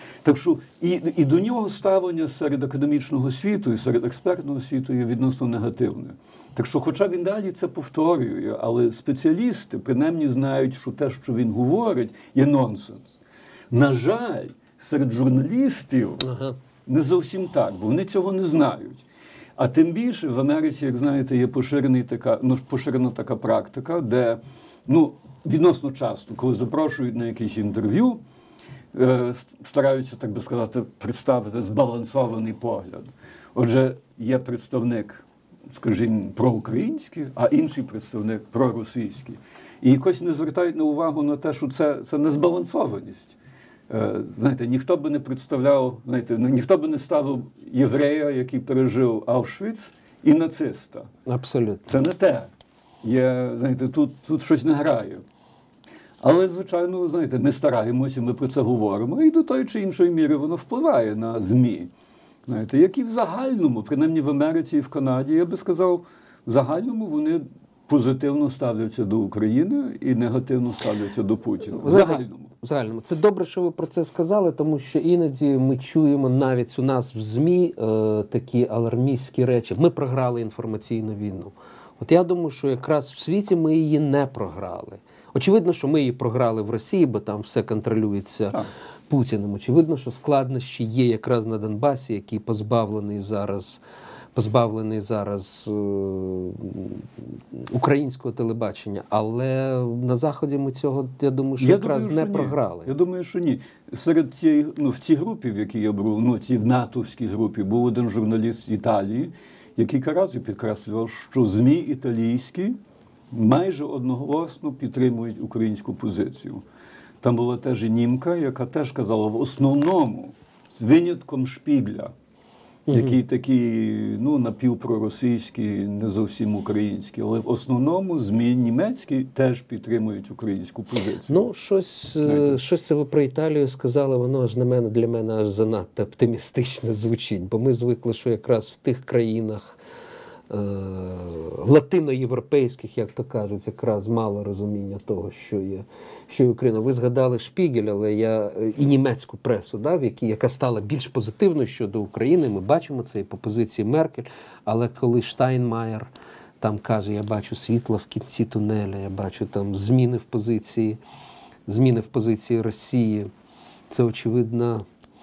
Так що і, і до нього ставлення серед академічного світу і серед експертного світу є відносно негативне. Так що, хоча він далі це повторює, але спеціалісти принаймні знають, що те, що він говорить, є нонсенс. На жаль, серед журналістів Ага. не зовсім так, бо вони цього не знають. А тим більше в Америці, як знаєте, є поширений така, ну, поширена така практика, де ну, відносно часто, коли запрошують на якесь інтерв'ю, стараються, так би сказати, представити збалансований погляд. Отже, є представник, скажімо, проукраїнський, а інший представник проросійський. І якось не звертають на увагу на те, що це, це незбалансованість. Е, Знаєте, ніхто би не представляв, знаєте, ніхто би не ставив єврея, який пережив Аушвіц, і нациста. Абсолютно. Це не те. Є, знаєте, тут, тут щось не грає. Але, звичайно, знаєте, ми стараємося, ми про це говоримо, і до тої чи іншої міри воно впливає на ЗМІ. Знаєте, які в загальному, принаймні в Америці і в Канаді, я би сказав, в загальному вони позитивно ставляться до України і негативно ставляться до Путіна. В загальному. В загальному. Це добре, що ви про це сказали, тому що іноді ми чуємо навіть у нас в ЗМІ е, такі алармістські речі. Ми програли інформаційну війну. От я думаю, що якраз в світі ми її не програли. Очевидно, що ми її програли в Росії, бо там все контролюється Так. Путіним. Очевидно, що складнощі є якраз на Донбасі, який позбавлений зараз. Позбавлений зараз е, українського телебачення, але на заході ми цього я думаю, що якраз думаю, не ні. програли. Я думаю, що ні. Серед цієї, ну, в цій групі, в якій я був, ну, цій в натовській групі, був один журналіст з Італії, який разів підкреслював, що ЗМІ італійські майже одноголосно підтримують українську позицію. Там була теж і німка, яка теж казала, в основному, з винятком шпігля, який такий ну, напівпроросійський, не зовсім український, але в основному ЗМІ німецькі теж підтримують українську позицію. Ну, щось, е, щось це ви про Італію сказали, воно аж на мене для мене аж занадто оптимістично звучить, бо ми звикли, що якраз в тих країнах е, латиноєвропейських, як то кажуть, якраз мало розуміння того, що є, що є Україна. Ви згадали Шпігель, але я е, і німецьку пресу, да, в якій, яка стала більш позитивною щодо України. Ми бачимо це і по позиції Меркель. Але коли Штайнмаєр там каже, я бачу світло в кінці тунеля, я бачу там зміни в позиції, зміни в позиції Росії. Це очевидно.